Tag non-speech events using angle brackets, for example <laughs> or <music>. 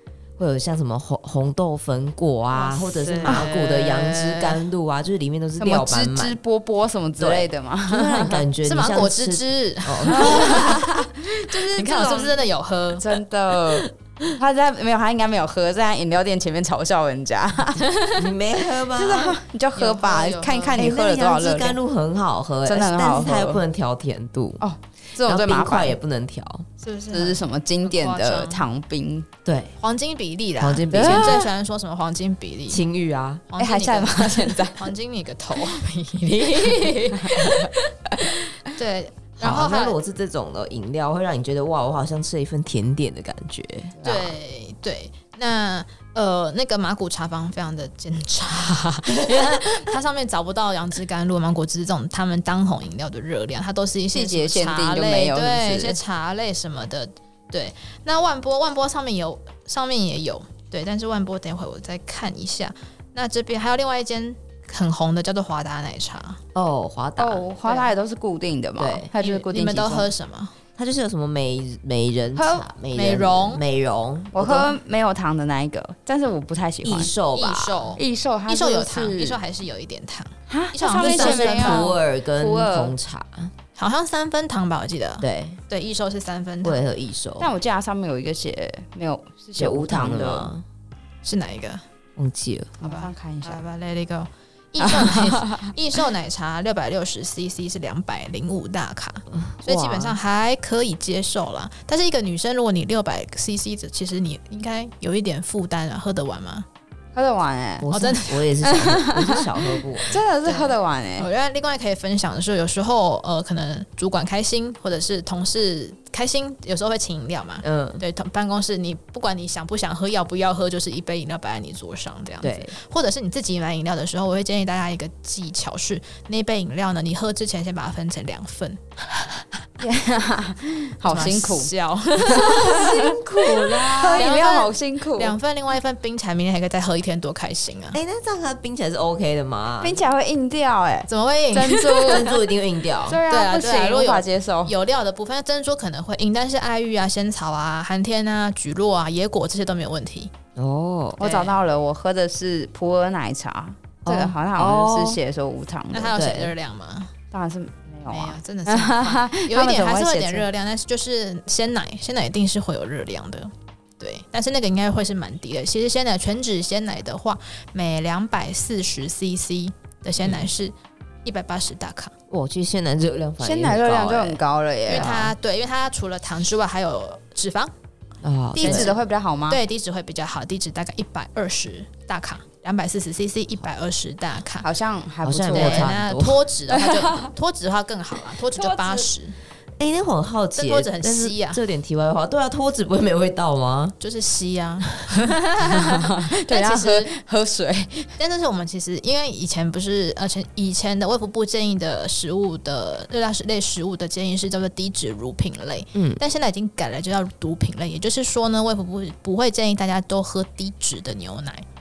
会有像什么红红豆粉果啊，哇或者是塞麻古的杨枝甘露啊，就是里面都是嗯什料么满芝满芝，波波什么之类的嘛。就是让你感 <laughs> 觉你是芒像果吃汁汁，哦，就是你看我是不是真的有喝？真 <laughs> 的？他在没有，他应该没有喝，在饮料店前面嘲笑人家，你没喝吧？ <laughs> 你就喝吧有喝有，喝看看哎你喝了多少那个热杨枝量。甘露很好喝，哎真的很好但喝是它又不能调甜度，这种然后最麻冰块烦也，不能调，是不是这是什么经典很夸的张糖冰？对，黄金比例啦？黄金比例以啊前最喜欢说什么黄金比例？青玉啊，黄哎，还金你在个吗？现在？ <laughs> 黄金你个 <laughs> 头比例。对，然后好那还如有果是这种的饮料，会让你觉得哇，我好像吃了一份甜点的感觉，对嗯对，那呃，那个马古茶坊非常的奸诈， <laughs> 因为它它上面找不到杨枝甘露、芒果汁这种他们当红饮料的热量，它都是一些细节什限么定茶就类没有是不对，一是些茶类什么的。对，那万波万波上面有，上面也有对，但是万波等一会我再看一下。那这边还有另外一间很红的，叫做华达奶茶。哦，华达。哦，华达也都是固定的嘛对，它就是固你定。们都喝？什么？它就是有什么美美人喝茶、美美人容美容，我喝没有糖的那一个，但是我不太喜益欢。寿吧益，寿，益寿它益寿有就是糖，益寿还是有一点糖，啊，益寿它好上面像写是三没分糖普有。洱跟普洱红茶，好像三分糖吧，我记得。对，对，益寿是三分我糖，也喝益寿，但我记得它上面有一个写没有，是写有无无糖糖的的。吗？是哪一个？忘记了，我马上看一好下。吧，Let it <laughs> go。益寿奶 <laughs> 益寿奶茶六百六十 CC 是两百零五大卡，所以基本上哇还可以接受啦。但是一个女生，如果你六百 CC 的，其实你应该有一点负担啊，喝得完吗？喝得完哎、我哦真真的我也是小喝，我是小喝不完。真的是喝得完哎、我觉得另外可以分享的是，有时候呃，可能主管开心，或者是同事开心，有时候会请饮料嘛。嗯，对，同办公室你不管你想不想喝，要不要喝，就是一杯饮料摆在你桌上这样子。对，或者是你自己买饮料的时候，我会建议大家一个技巧是，那杯饮料呢，你喝之前先把它分成两份，好辛苦， <laughs> 笑，辛苦啦，喝饮料好辛苦，两份，另外一份冰起来，明天还可以再喝一天，多开心啊！哎，那这样它冰起来是 OK 的吗？冰起来会硬掉哎、怎么会珍珠，珍珠一定会 <laughs> 硬掉，对对啊，啊不对啊如行，果无有法接受。 <laughs> 有料的部分，珍珠可能会硬，但是爱玉啊、仙草啊、寒天啊、菊络啊、野果这些都没有问题。哦，我找到了，我喝的是普洱奶茶，这个好像好像是写说无糖哦那的，它有写对热量吗？当然是没有没有啊。，哎真的是很 <laughs> 快有他们一怎点么还会是会有写点成热量，但是就是鲜奶，鲜奶一定是会有热量的。对，但是那个应该会是蛮低的。其实鲜奶全脂鲜奶的话，每两百四十 CC 的鲜嗯奶是一百八十大卡，我其实鲜奶热量反而鲜也奶很热量高就哎很高了欸因为耶，它对，因为它除了糖之外还有脂肪，啊，低脂对的会比较好吗？，对低脂会比较好，低脂大概一百二十大卡，两百四十 CC 一百二十大卡。好像还不错好像对没有，差欸。那很多脱脂的话就脱脂的话更好啊，脱脂就脱脂八十，哎、那会很好奇、但脱脂很稀啊但是这点题外话，对啊，脱脂不会没味道吗？就是稀啊。 <laughs> 对，但然后其实喝喝水，但但是我们其实因为以前不是，而且以前的卫福部建议的食物的热量类食物的建议是叫做低脂乳品类，嗯嗯，但现在已经改了，就叫毒品类。也就是说呢，卫福部不会建议大家都喝低脂的牛奶，